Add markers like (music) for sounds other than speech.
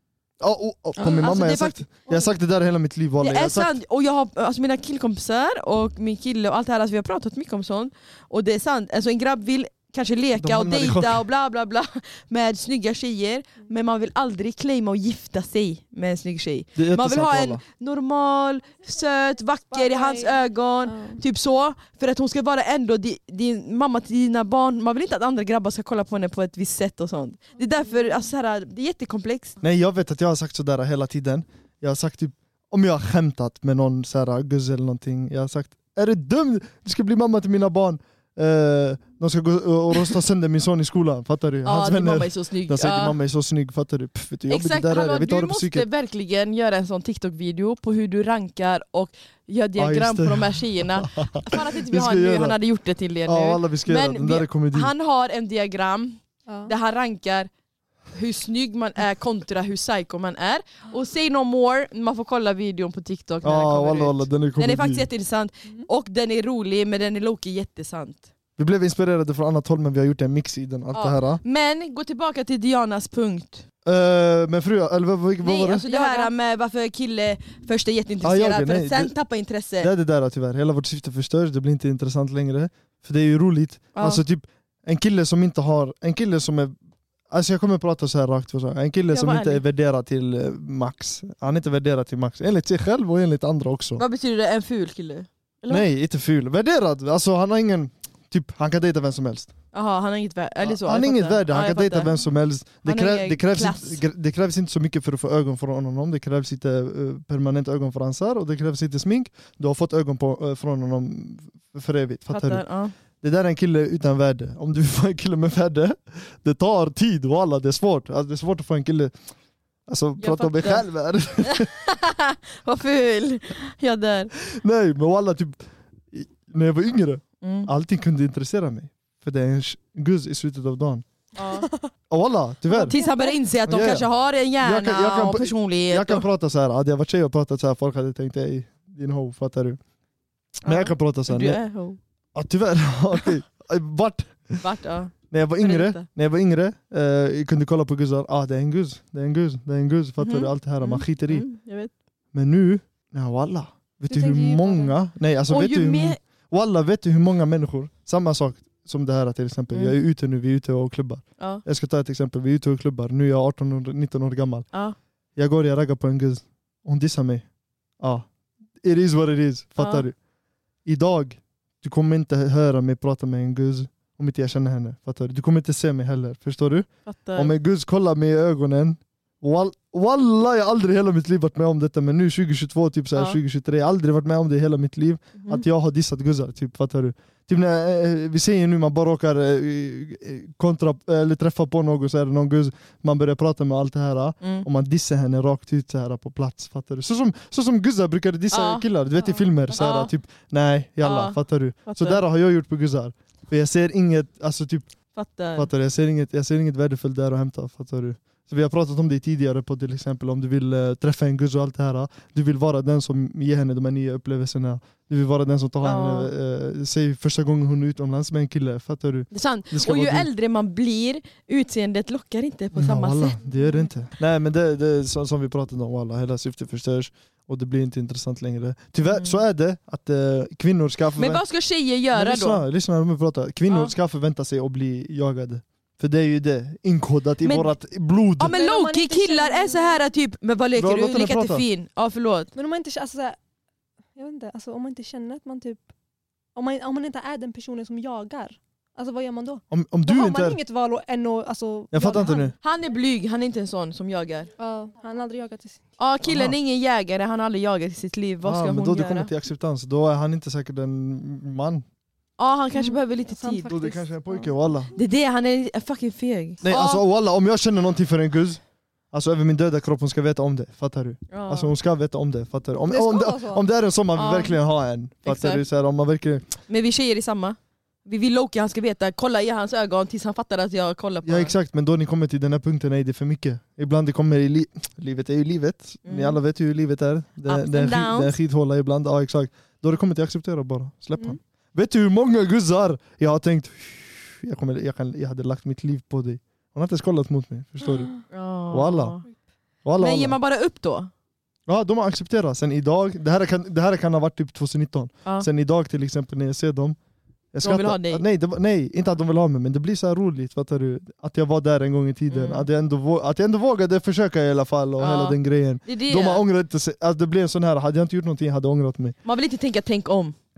Ja, oh, oh, på min Alltså, mamma, det jag, är har sagt, jag har sagt det där hela mitt liv walla. Det Jag är har sagt, sant, och jag har, alltså mina killkompisar och min kille och allt det här, alltså vi har pratat mycket om sånt. Och det är sant, alltså en grabb vill kanske De leka och hamnar i dejta och bla bla (laughs) bla med snygga tjejer, men man vill aldrig claima och gifta sig med en snygg tjej. det är Man vill ha en jättesant, normal, söt, vacker i hans ögon. Typ så, för att hon ska vara ändå di, din mamma till dina barn. Man vill inte att andra grabbar ska kolla på henne på ett visst sätt och sånt. Det är därför, alltså, så här, det är jättekomplext. Nej jag vet att jag har sagt sådär hela tiden. Jag har sagt typ, om jag har skämtat med någon såhär guzz eller någonting, jag har sagt är du dum? Du ska bli mamma till mina barn. Eh, de ska gå och rosta sönder min son i skolan, fattar du? Ja, din mamma är så snygg. De säger Ja. din mamma är så snygg, fattar du? Pff, vet du hur jobbigt Exakt, det där är, hallå, jag vill inte ha det du på måste psyket. verkligen göra en sån TikTok-video på hur du rankar och gör diagram det. på de (laughs) här tjejerna. Fan att inte vi Vi har ska en nu, göra. han hade gjort det till er nu. Ja alla vi ska Men göra, den vi- där är komedi. Han har en diagram Ja. där han rankar hur snygg man är kontra hur psycho man är. Och say no more, man får kolla videon på TikTok när Ja den walla kommer walla, ut. den är Den komedi. är faktiskt jätteintressant, och den är rolig men den är Loki jättesant. Vi blev inspirerade från annat håll men vi har gjort en mix i den, allt Ja. det här. Men gå tillbaka till Dianas punkt. Eh, men fru, eller vad, vad, vad var Nej, det? alltså det Jag här då? med varför kille först är Ah, jätteintresserad jag, för nej, att sen det- tappa intresse. Det är det där tyvärr, hela vårt syfte förstörs, det blir inte intressant längre. För det är ju roligt. Ja. Alltså typ, en kille som inte har, en kille som är Alltså jag kommer prata så här rakt på sak. En kille Jag som var inte är ärlig. värderad till eh, max. Han är inte värderad till max. Enligt sig själv och enligt andra också. Vad betyder det? En ful kille? Eller vad? Nej, inte ful. Värderad! Alltså han har ingen... Typ, han kan dejta vem som helst. Jaha, han har inget värde. Eller så, han jag har inget fattar. värde, han Ja, kan jag dejta fattar. vem som helst. Det, Han har krä, ingen det, krävs klass. inte, det krävs inte så mycket för att få ögon från honom. Det krävs inte eh, permanent ögonfransar och det krävs inte smink. Du har fått ögon på, eh, från honom f- för evigt. Fattar, Fattar, du? ja. Det där är en kille utan värde. Om du vill få en kille med värde, det tar tid och alla, det är svårt. Alltså, det är svårt att få en kille... Alltså prata om mig fattar. själv här. (laughs) (laughs) Vad ful! Jag dör. Nej men alla typ... i- När jag var yngre, Mm. allting kunde intressera mig. För det är en sh- guzz i slutet av dagen. Ja. Och alla, tyvärr. Tills han börjar inse att de Ja, ja. kanske har en hjärna Jag kan- jag kan- och personlighet. Jag kan och... prata så här, hade jag varit tjej och pratat så här, folk hade tänkt ej, din ho, fattar du? Men jag kan prata så här, Du nej, är ho. ja, tyvärr, (laughs) okej. Vart? Vart? Ja. När jag var yngre, Berätta. när jag var yngre eh, jag kunde kolla på guzzar, ah det är en guzz, det är en guzz, det är en guzz, fattar Mhm. du? Allt det här, man Mm. skiter i. Mm, jag vet. Men nu, nej walla, vet Du du, tänker hur ju på det. många, nej alltså och vet du, ju hur, mer... många- walla vet du hur många människor, samma sak som det här till exempel, Mm. jag är ute nu, vi är ute och klubbar. Ja, Jag ska ta ett exempel, vi är ute och klubbar, nu är jag 18, år- 19 år gammal. ja. Jag går, jag raggar på en guzz. Hon dissar mig. Ja. It is what it is. Fattar Ja. du? Idag, du kommer inte höra mig prata med en guzz om inte jag känner henne. Fattar du? Du kommer inte se mig heller. Förstår du? Fattar. Om en guzz kollar mig i ögonen. Wall, wallah, jag har aldrig hela mitt liv varit med om detta. Men nu 2022, typ så här, Ja. 2023. Jag har aldrig varit med om det i hela mitt liv. Mhm. Att jag har dissat guzzar. Typ, fattar du? Typ när, eh, vi säger nu man bara råkar eh, eh, kontra, eller träffa på någon så är det någon guzz. Man börjar prata med allt det här. Mm. Om man dissar henne rakt ut så här på plats, fattar du? Så som, så som guzzar brukar dissa Ja. killar, du vet i Ja. filmer, så här, Ja. typ nej, jalla, Ja. fattar du? Så Fattar. där har jag gjort på guzzar. För jag ser inget, alltså typ, Fattar. fattar du? Jag ser inget, jag ser inget värdefullt där att hämta, fattar du? Så vi har pratat om det tidigare på till exempel om du vill eh, träffa en guzz och allt det här. eh, Du vill vara den som ger henne de här nya upplevelserna. Du vill vara den som tar Ja. henne, eh, säg första gången hon är utomlands med en kille, fattar du? Det är sant. Det ska Och ju vara du. äldre man blir, utseendet lockar inte på Ja, samma wallah, sätt. Det gör det inte. Nej men det, det är så, som vi pratade om, alla, hela syftet förstörs och det blir inte intressant längre. Tyvärr Mm. så är det att eh, kvinnor ska Men förvänta vad ska tjejer göra lyssna, då? Lyssna, lyssna prata. Kvinnor Ja. ska förvänta sig att bli jagade. För det är ju det, inkodat i Men- vårt blod. Ja men Men om man Loki inte killar känner- är så här typ, men vad leker Låt du? henne Leka inte prata. fin. Ja förlåt. Men om man inte känner, alltså, så här- jag vet inte, alltså, om man inte känner att man typ, om man, om man inte är den personen som jagar, alltså vad gör man då? om, om Då du har inte man är... inget val och, än att alltså, Jag fattar jaga inte han. nu. Han är blyg, han är inte en sån som jagar. Ja, han har aldrig jagat i sin Ja killen Aha. är ingen jägare, han har aldrig jagat i sitt liv. Vad Ah, ska men hon då göra? det kommer till acceptans, då är han inte säkert en man. Ja han kanske Mm. behöver lite Sant tid. faktiskt. Då det kanske är en pojke, Ja. walla. Det är det, han är fucking feg. Nej Ja. alltså walla, om jag känner någonting för en guzz, alltså över min döda kropp, hon ska veta om det. Fattar du? Ja. Alltså hon ska veta om det, fattar du? Om, Det ska om, vara så. om det är en som man vill Ja. verkligen ha en, fattar Exakt. du? Så här, om man verkligen... Men vi tjejer är samma. Vi vill Loki han ska veta, kolla i hans ögon tills han fattar att jag kollar på Ja exakt, men då ni kommer till den här punkten är det för mycket. Ibland det kommer i li livet är ju livet, ni Mm. alla vet ju hur livet är. Det, Ups and det, är, en skit- downs. det är en skithåla ibland, ja exakt. Då har det kommit till acceptera bara, släpp Mm. han. Vet du hur många guzzar jag har tänkt, jag, kommer, jag, kan, jag hade lagt mitt liv på dig. Hon har inte ens kollat mot mig, förstår du? Ja. Walla. Walla, Mm. Men ger walla. man bara upp då? Ja, de har accepterat sen idag, det här kan, det här kan ha varit typ 2019. Ja. Sen idag till exempel när jag ser dem. Jag De vill skrattar. ha dig. Nej, det, var- nej, inte att de vill ha mig men det blir så här roligt fattar du? Att jag var där en gång i tiden, Mm. att, jag ändå, vå- att jag ändå vågade försöka i alla fall och Ja. hela den grejen. Det är det. De har ångrat inte sig, alltså, det blev en sån här, hade jag inte gjort någonting hade jag ångrat mig. Man vill inte tänka tänk om.